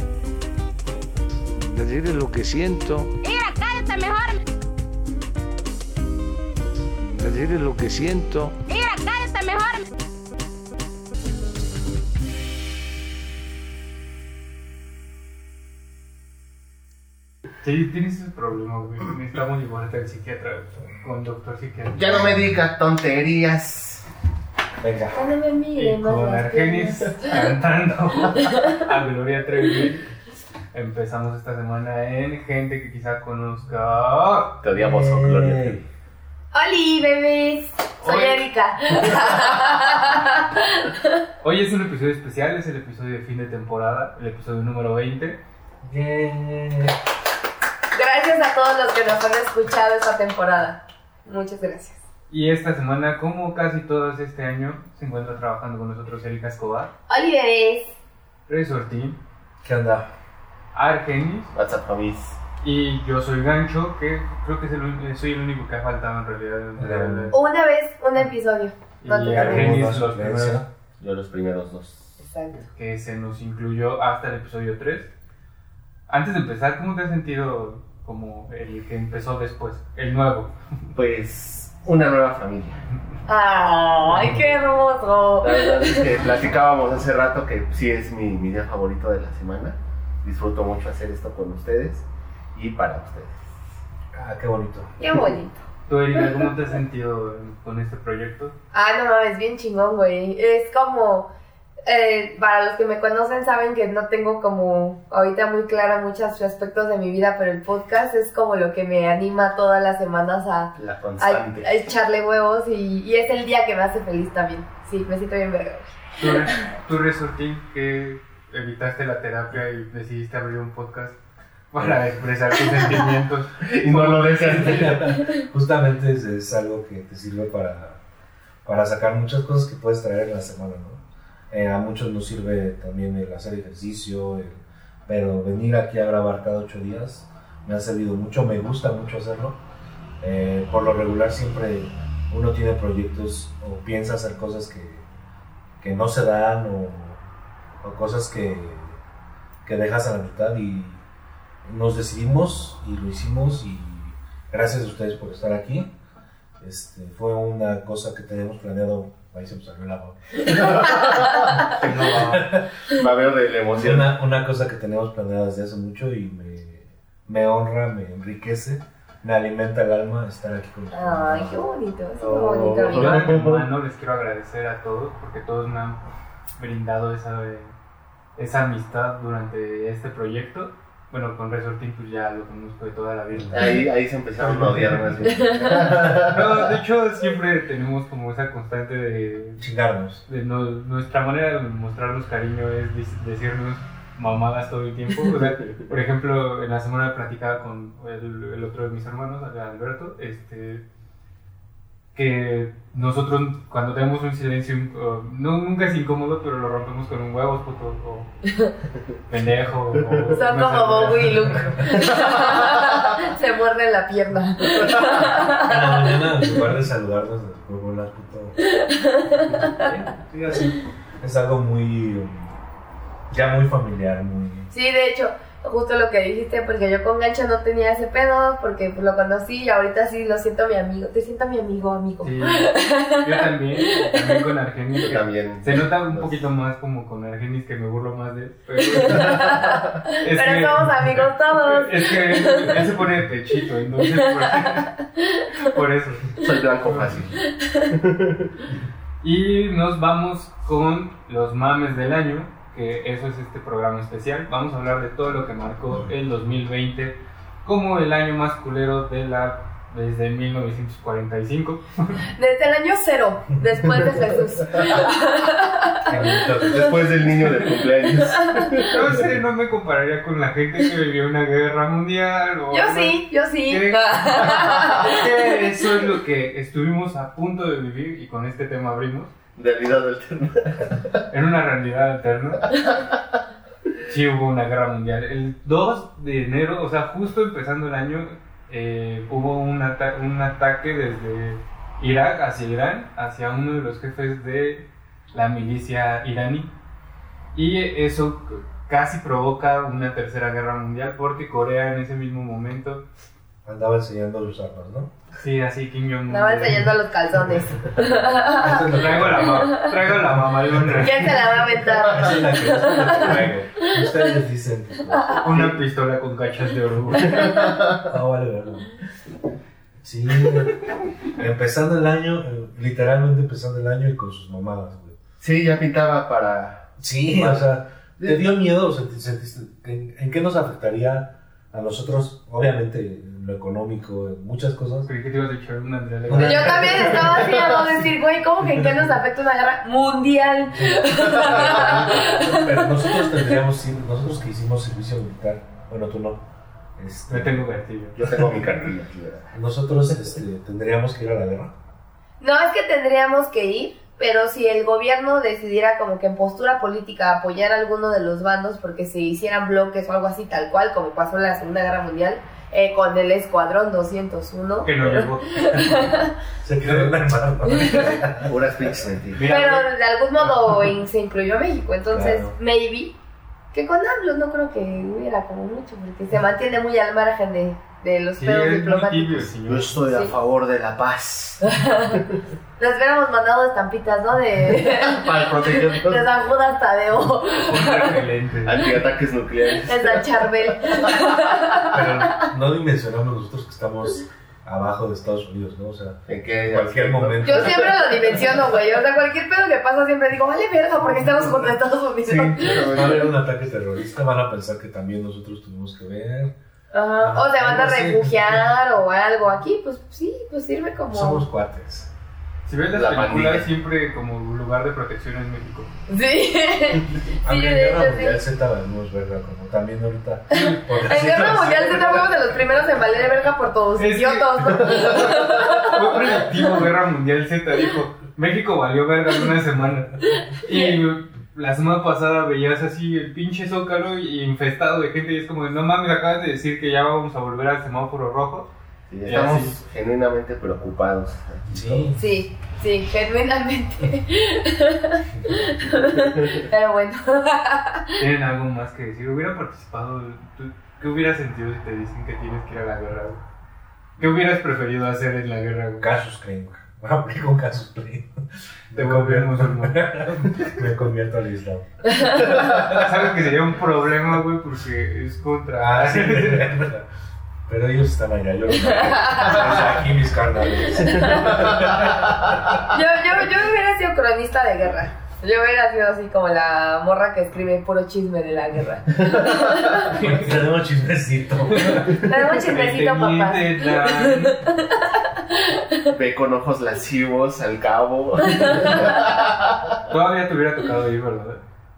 a decirles lo que siento, Mira, cállate mejor. a decirles lo que siento. Mira, cállate mejor. Sí, tienes esos problemas, güey. Necesitamos llevarte al psiquiatra, güey, con doctor psiquiatra. Ya no me digas tonterías. Venga. Ah, no me Y mire, más con las Argenis piernas. cantando a Gloria Trevi. Empezamos esta semana en gente que quizá conozca. Te odiamos, oh, Gloria Trevi. Oli, bebés. Soy Oli. Erika. Hoy es un episodio especial, es el episodio de fin de temporada, el episodio número 20. Gracias a todos los que nos han escuchado esta temporada. Muchas gracias. Y esta semana, como casi todas este año, se encuentra trabajando con nosotros Erika Escobar, Oli, bebés. Resortín, ¿Qué onda? Argenis WhatsApp Famis. y yo soy Gancho, que creo que es el un- soy el único que ha faltado en realidad. Una vez, un episodio. No Y te Argenis cambies. Tenemos los primeros. suplencia. Yo los primeros dos. Exacto. que se nos incluyó hasta el episodio 3. Antes de empezar, ¿cómo te has sentido como el que empezó después? El nuevo. Pues una nueva familia. Ay, qué hermoso. La verdad es que platicábamos hace rato que sí es mi, mi día favorito de la semana. Disfruto mucho hacer esto con ustedes y para ustedes. Ah, qué bonito. Qué bonito. ¿Tú, Erika, cómo te has sentido con este proyecto? Ah, no mames, bien chingón, güey. Es como. eh, para los que me conocen saben que no tengo como ahorita muy clara muchos aspectos de mi vida, pero el podcast es como lo que me anima todas las semanas a, La a- constante. a echarle huevos y, y es el día que me hace feliz también. Sí, me siento bien verga. Tú, tú Resortín, que evitaste la terapia y decidiste abrir un podcast para expresar tus sentimientos. Y no lo deseaste. Justamente es, es algo que te sirve para, para sacar muchas cosas que puedes traer en la semana, ¿no? Eh, a muchos nos sirve también el hacer ejercicio, el- pero venir aquí a grabar cada ocho días me ha servido mucho, me gusta mucho hacerlo. Eh, por lo regular siempre uno tiene proyectos o piensa hacer cosas que, que no se dan o, o cosas que, que dejas a la mitad y nos decidimos y lo hicimos y gracias a ustedes por estar aquí. Este, fue una cosa que teníamos planeado, ahí se me salió el agua. Babeo de la Es emoción. una, una cosa que teníamos planeada desde hace mucho y me, me honra, me enriquece, me alimenta el alma estar aquí con ustedes. Ay, qué bonito, es Oh. muy bonito. Yo amigo. de antemano les quiero agradecer a todos porque todos me han brindado esa, eh, esa amistad durante este proyecto. Bueno, con Resortín pues ya lo conozco de toda la vida. Ahí, ahí se empezaron a odiar más bien. No, de hecho siempre tenemos como esa constante de, Chingarnos. de no- nuestra manera de mostrarnos cariño es dis- decirnos mamadas todo el tiempo. O sea, por ejemplo, en la semana platicaba con el, el otro de mis hermanos, Alberto, este, que nosotros cuando tenemos un silencio, uh, no, nunca es incómodo, pero lo rompemos con un huevo, puto, o pendejo. O, Son no sé, como Bobo y Luke. Se muerde la pierna. En la mañana, en lugar de saludarnos, nos fue volar puto. Sí, así. Es algo muy. um, ya muy familiar, muy. Sí, de hecho, justo lo que dijiste, porque yo con Gancho no tenía ese pedo, porque pues, lo conocí y ahorita sí lo siento mi amigo. Te siento mi amigo, amigo. Sí, yo también, también con Argenis. Yo también. Se nota un Los- poquito más como con Argenis que me burlo más de él. Pero, es Pero somos amigos todos. Es que él, él se pone de pechito, entonces por, por eso. Soy blanco fácil. Y nos vamos con los mames del año, que eso es este programa especial. Vamos a hablar de todo lo que marcó el 2020 como el año más culero de la desde 1945. Desde el año cero, después de Jesús. Después del niño de cumpleaños. No sé, no me compararía con la gente que vivió una guerra mundial o Yo algo sí, yo sí. ¿Qué? Que Eso es lo que estuvimos a punto de vivir y con este tema abrimos Realidad alterna. en una realidad alterna. sí hubo una guerra mundial. El 2 de enero, o sea, justo empezando el año, eh, hubo un, ata- un ataque desde Irak hacia Irán, hacia uno de los jefes de la milicia iraní. Y eso c- casi provoca una tercera guerra mundial porque Corea en ese mismo momento, Andaba enseñando sus armas, ¿no? sí, así Kim Jong-un. Andaba de- enseñando los calzones. Esta es la que- Traigo la, ma- traigo la mamalona. ¿Quién se la va a aventar? esta es la que- esta es la que traigo. Ustedes dicen que no. Una pistola con cachas de oro. No, Ah, vale, verlo. Sí, güey. empezando el año, eh, literalmente empezando el año y con sus mamadas, güey. Sí, ya pintaba para. Sí, o sea, ¿te dio miedo? Senti- sentiste- ¿En, en qué nos afectaría a nosotros? Obviamente, en lo económico, en muchas cosas. Creí que te ibas a echar un Andrea Legarreta. Yo también estaba así a no decir, güey, ¿cómo que en qué nos afecta una guerra mundial? Pero nosotros tendríamos, sí, nosotros que hicimos servicio militar, bueno, tú no. este, No tengo gatillo. Yo tengo mi cartilla aquí, ¿verdad? nosotros este, tendríamos que ir a la guerra. No es que tendríamos que ir, pero si el gobierno decidiera como que en postura política apoyar a alguno de los bandos porque se hicieran bloques o algo así tal cual, como pasó en la Segunda Guerra Mundial, eh, con el Escuadrón 201. Que no llegó. Se quedó en la mar, ¿no? Puras pinches mentiras. Mira, Pero de algún modo in- se incluyó a México, entonces Claro. maybe que con AMLO no creo que hubiera como mucho, porque se mantiene muy al margen de, de los sí, pedos es muy tibio, diplomáticos. Yo señor. estoy a Sí. favor de la paz. Les hubiéramos mandado estampitas, ¿no? De, Para protegernos. de San Judas Tadeo, Excelente. Antiataques nucleares. de San Charbel. Pero no dimensionamos nosotros que estamos abajo de Estados Unidos, ¿no? O sea, ¿En qué en cualquier aspecto? momento. Yo siempre lo dimensiono, güey. O sea, cualquier pedo que pasa siempre digo, vale verga, porque estamos contra Estados Unidos. Sí, va a haber un ataque terrorista, van a pensar que también nosotros tuvimos que ver. Ajá. O se van a Sí. refugiar o algo. Aquí, pues sí, pues sirve como. Somos cuates. Si ves las La películas, pandilla. siempre como lugar de protección en México. Sí. Sí, Aunque en de Guerra hecho, Mundial sí. Z la vimos verga, como también ahorita. En Guerra Mundial Z fuimos de los primeros en valer verga por todos, Es que- idiotos. Fue predictivo Guerra Mundial Z, dijo. México valió verga en una semana. Y la semana pasada veías así el pinche zócalo y infestado de gente y es como, de, no mames, acabas de decir que ya vamos a volver al semáforo rojo. Sí, estamos Ya, sí. genuinamente preocupados. Sí. Sí, sí, genuinamente. Pero bueno. ¿Tienen algo más que decir? ¿Hubiera participado? ¿Tú- ¿Qué hubieras sentido si te dicen que tienes que ir a la guerra? güey? ¿Qué hubieras preferido hacer en la guerra? güey? Casus Claim. Aplico Casus Claim. Te volvemos un Me convierto al Islam. Sabes que sería un problema, güey, porque es contra... Ah, sí. Pero ellos están allá, yo los mato. O sea, aquí mis carnales. Yo, yo, yo hubiera sido cronista de guerra. Yo hubiera sido así como la morra que escribe puro chisme de la guerra. Tenemos chismecito. Tenemos Este un chismecito, papá. Teniente Dan. Ve con ojos lascivos al cabo. Todavía te hubiera tocado ir, ¿verdad?